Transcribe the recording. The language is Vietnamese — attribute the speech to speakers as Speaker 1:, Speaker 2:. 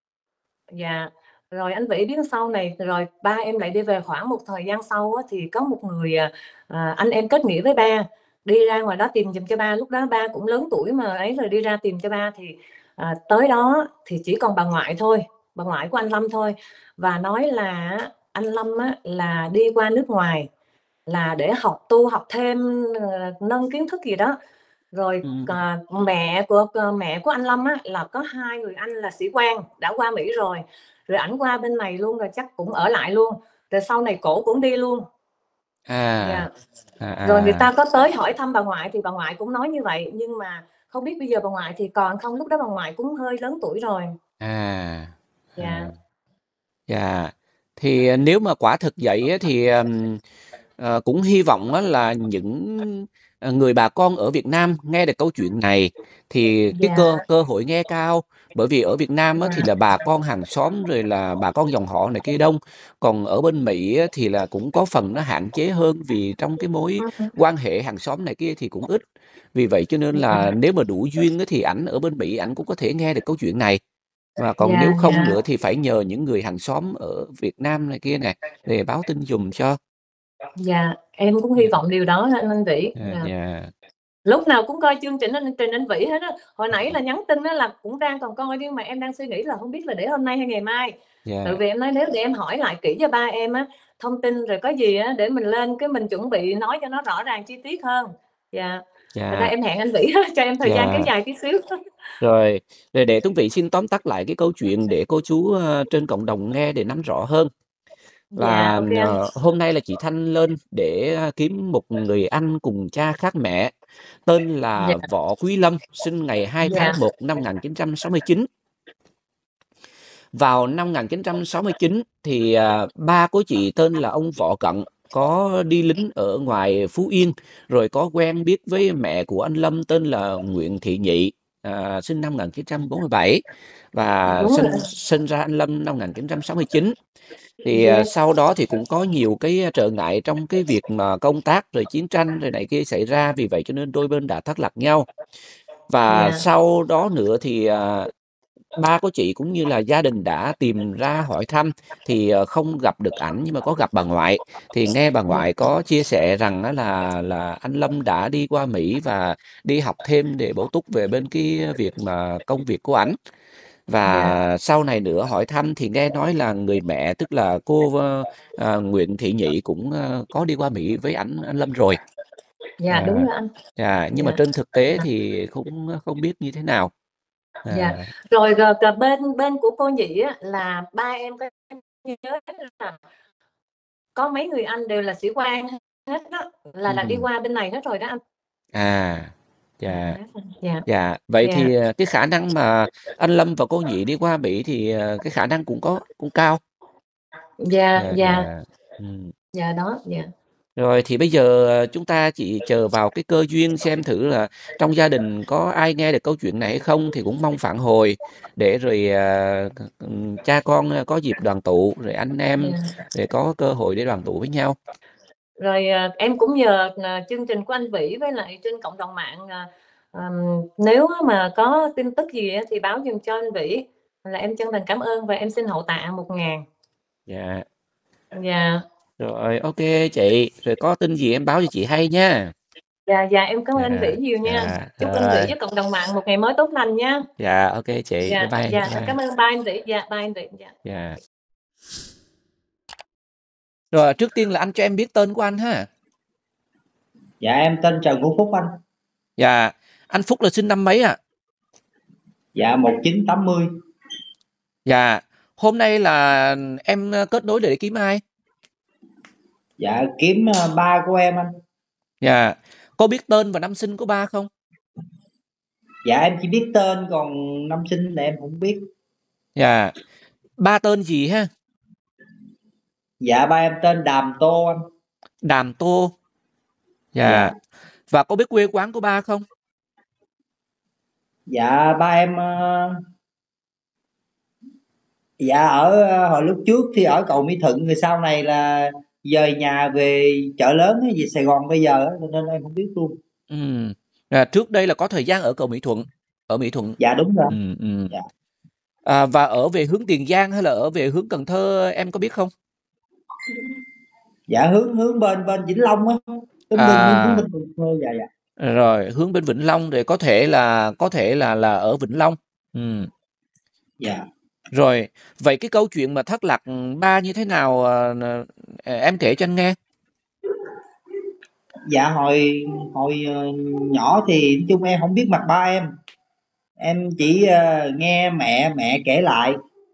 Speaker 1: Dạ, rồi anh Vĩ biết sau này rồi ba em lại đi về khoảng một thời gian sau á thì có một người, à, à, anh em kết nghĩa với ba, đi ra ngoài đó tìm giùm cho ba, lúc đó ba cũng lớn tuổi mà ấy rồi đi ra tìm cho ba thì, à, tới đó thì chỉ còn bà ngoại thôi, bà ngoại của anh Lâm thôi và nói là anh Lâm á là đi qua nước ngoài là để học tu học thêm, ờ, nâng kiến thức gì đó. Rồi,
Speaker 2: Ừm.
Speaker 1: ờ, mẹ của c mẹ của anh Lâm á là có 2 người anh là sĩ quan, đã qua Mỹ rồi, rồi ảnh qua bên này luôn rồi chắc cũng ở lại luôn, rồi sau này cổ cũng đi luôn.
Speaker 2: À.
Speaker 1: Dạ.
Speaker 2: À,
Speaker 1: Rồi người
Speaker 2: à.
Speaker 1: ta có tới hỏi thăm bà ngoại thì bà ngoại cũng nói như vậy, nhưng mà không biết bây giờ bà ngoại thì còn không, lúc đó bà ngoại cũng hơi lớn tuổi rồi.
Speaker 2: À.
Speaker 1: Dạ.
Speaker 2: À. Dạ. Thì, à, nếu mà quả thực vậy á thì, ờ, cũng hy vọng á là những, ờ, người bà con ở Việt Nam nghe được câu chuyện này thì cái
Speaker 1: Dạ.
Speaker 2: cơ cơ hội nghe cao. Bởi vì ở Việt Nam á thì
Speaker 1: Dạ.
Speaker 2: là bà con hàng xóm rồi là bà con dòng họ này kia đông, còn ở bên Mỹ á thì là cũng có phần nó hạn chế hơn vì trong cái mối quan hệ hàng xóm này kia thì cũng ít. Vì vậy cho nên là
Speaker 1: Dạ.
Speaker 2: nếu mà đủ duyên á thì ảnh ở bên Mỹ ảnh cũng có thể nghe được câu chuyện này. Và còn
Speaker 1: Dạ,
Speaker 2: nếu không
Speaker 1: dạ.
Speaker 2: nữa thì phải nhờ những người hàng xóm ở Việt Nam này kia nè, để báo tin giùm cho.
Speaker 1: Dạ, em cũng hy
Speaker 2: Ừm.
Speaker 1: vọng điều đó anh anh Vĩ. Dạ.
Speaker 2: dạ.
Speaker 1: Lúc nào cũng coi chương trình anh trình anh Vĩ hết á. Hồi nãy là nhắn tin á là cũng đang còn coi nhưng mà em đang suy nghĩ là hông biết là để hôm nay hay ngày mai. Tại
Speaker 2: Dạ.
Speaker 1: vì em nói nếu để em hỏi lại kỹ cho ba em á, thông tin rồi có gì á để mình lên cái mình chuẩn bị nói cho nó rõ ràng chi tiết hơn. Dạ. Thành ra
Speaker 2: Dạ.
Speaker 1: em hẹn anh Vĩ cho em thời gian kéo
Speaker 2: Dạ.
Speaker 1: dài tí xíu.
Speaker 2: Rồi, rồi để Tuấn Vĩ xin tóm tắt lại cái câu chuyện để cô chú, ơ, trên cộng đồng nghe để nắm rõ hơn.
Speaker 1: Dạ,
Speaker 2: Là,
Speaker 1: kê anh.
Speaker 2: ờ, hôm nay là chị Thanh lên để, a, kiếm một người anh cùng cha khác mẹ. tên là
Speaker 1: Dạ.
Speaker 2: Võ Quý Lâm, sinh ngày 2
Speaker 1: Dạ.
Speaker 2: tháng 1 năm 1969. Vào năm 1969 thì, à, ba của chị tên là ông Võ Cận có đi lính ở ngoài Phú Yên, rồi có quen biết với mẹ của anh Lâm tên là Nguyễn Thị Nhị, à, sinh năm 1947 và sinh sinh ra anh Lâm năm 1969. Thì, à, sau đó thì cũng có nhiều cái trở ngại trong cái việc mà công tác, rồi chiến tranh rồi này kia xảy ra, vì vậy cho nên đôi bên đã thất lạc nhau. Và
Speaker 1: Dạ.
Speaker 2: sau đó nữa thì, à, ba của chị cũng như là gia đình đã tìm ra hỏi thăm thì, ờ, không gặp được ảnh nhưng mà có gặp bà ngoại. Thì nghe bà ngoại có chia sẻ rằng là là anh Lâm đã đi qua Mỹ và đi học thêm để bổ túc về bên cái việc mà công việc của ảnh.
Speaker 1: Dạ.
Speaker 2: Và sau này nữa hỏi thăm thì nghe nói là người mẹ, tức là cô, à, Nguyễn Thị Nhị cũng, ơ, có đi qua Mỹ với ảnh anh Lâm rồi.
Speaker 1: Dạ, đúng
Speaker 2: À,
Speaker 1: rồi anh.
Speaker 2: à, nhưng mà
Speaker 1: Dạ.
Speaker 2: trên thực tế thì cũng không biết như thế nào.
Speaker 1: Dạ.
Speaker 2: À.
Speaker 1: Rồi, rồi cờ bên bên của cô Nhị á là ba em có nhớ là có mấy người anh đều là sĩ quan hết đó, là là đi qua bên này hết rồi đó anh.
Speaker 2: À, dạ.
Speaker 1: Dạ.
Speaker 2: Dạ, vậy
Speaker 1: Dạ.
Speaker 2: thì, à, cái khả năng mà anh Lâm và cô Nhị đi qua Mỹ thì, ờ, cái khả năng cũng có cũng cao.
Speaker 1: Dạ,
Speaker 2: Dạ,
Speaker 1: dạ.
Speaker 2: dạ.
Speaker 1: Dạ, đó, dạ.
Speaker 2: Rồi thì bây giờ, ờ, chúng ta chỉ chờ vào cái cơ duyên xem thử là trong gia đình có ai nghe được câu chuyện này hay không, thì cũng mong phản hồi để rồi, ừm, cha con, ơ, có dịp đoàn tụ, rồi anh em để có cơ hội để đoàn tụ với nhau.
Speaker 1: Rồi, em cũng nhờ, chương trình của anh Vĩ với lại trên cộng đồng mạng, ờm, nếu mà có tin tức gì thì báo giùm cho anh Vĩ, là em chân thành cảm ơn và em xin hậu tạ 1.000.
Speaker 2: Dạ.
Speaker 1: Dạ.
Speaker 2: Rồi, ô kê chị, rồi có tin gì em báo cho chị hay nha.
Speaker 1: Dạ, dạ, em cảm ơn anh
Speaker 2: Dạ,
Speaker 1: Vĩ nhiều nha.
Speaker 2: dạ,
Speaker 1: Chúc anh Vĩ
Speaker 2: rồi.
Speaker 1: với cộng đồng mạng một ngày mới tốt lành nha.
Speaker 2: Dạ, ô kê chị. Bye
Speaker 1: Dạ,
Speaker 2: bye,
Speaker 1: dạ,
Speaker 2: bye
Speaker 1: em cảm ơn, bye anh Vĩ. Dạ, bye anh Vĩ. Dạ.
Speaker 2: Dạ. Rồi, trước tiên là anh cho em biết tên của anh ha.
Speaker 3: Dạ, em tên Trần Vũ Phúc anh.
Speaker 2: Dạ, anh Phúc là sinh năm mấy ạ?
Speaker 3: Dạ, 1980.
Speaker 2: Dạ, hôm nay là em, ơ, kết nối để kiếm ai?
Speaker 3: Dạ, kiếm, ơ, ba của em anh.
Speaker 2: Dạ, có biết tên và năm sinh của ba không?
Speaker 3: Dạ, em chỉ biết tên, còn năm sinh thì em hổng biết.
Speaker 2: Dạ, ba tên gì ha?
Speaker 3: Dạ, ba em tên Đàm Tô anh.
Speaker 2: Đàm Tô. Dạ,
Speaker 3: Dạ.
Speaker 2: và có biết quê quán của ba không?
Speaker 3: Dạ, ba em, ơ dạ, ở, ơ, hồi lúc trước thì ở cầu Mỹ Thuận, rồi sau này là dời nhà về Chợ Lớn á, về Sài Gòn bây giờ nên em hông biết luôn.
Speaker 2: Ừm, à, trước đây là có thời gian ở cầu Mỹ Thuận, ở Mỹ Thuận.
Speaker 3: Dạ, đúng rồi.
Speaker 2: Ừm, ừm.
Speaker 3: Dạ.
Speaker 2: À, và ở về hướng Tiền Giang hay là ở về hướng Cần Thơ em có biết không?
Speaker 3: Dạ, hướng hướng bên bên Vĩnh Long á, bên
Speaker 2: À.
Speaker 3: bên Cần Thơ, dạ, dạ.
Speaker 2: Rồi, hướng bên Vĩnh Long thì có thể là có thể là là ở Vĩnh Long. Ừm.
Speaker 3: Dạ.
Speaker 2: Rồi, vậy cái câu chuyện mà thất lạc, ừm, ba như thế nào, ờ, ờ, em kể cho anh nghe.
Speaker 3: Dạ, hồi hồi, ờ, nhỏ thì nói chung em hổng biết mặt ba em. Em chỉ, ờ, nghe mẹ mẹ kể lại.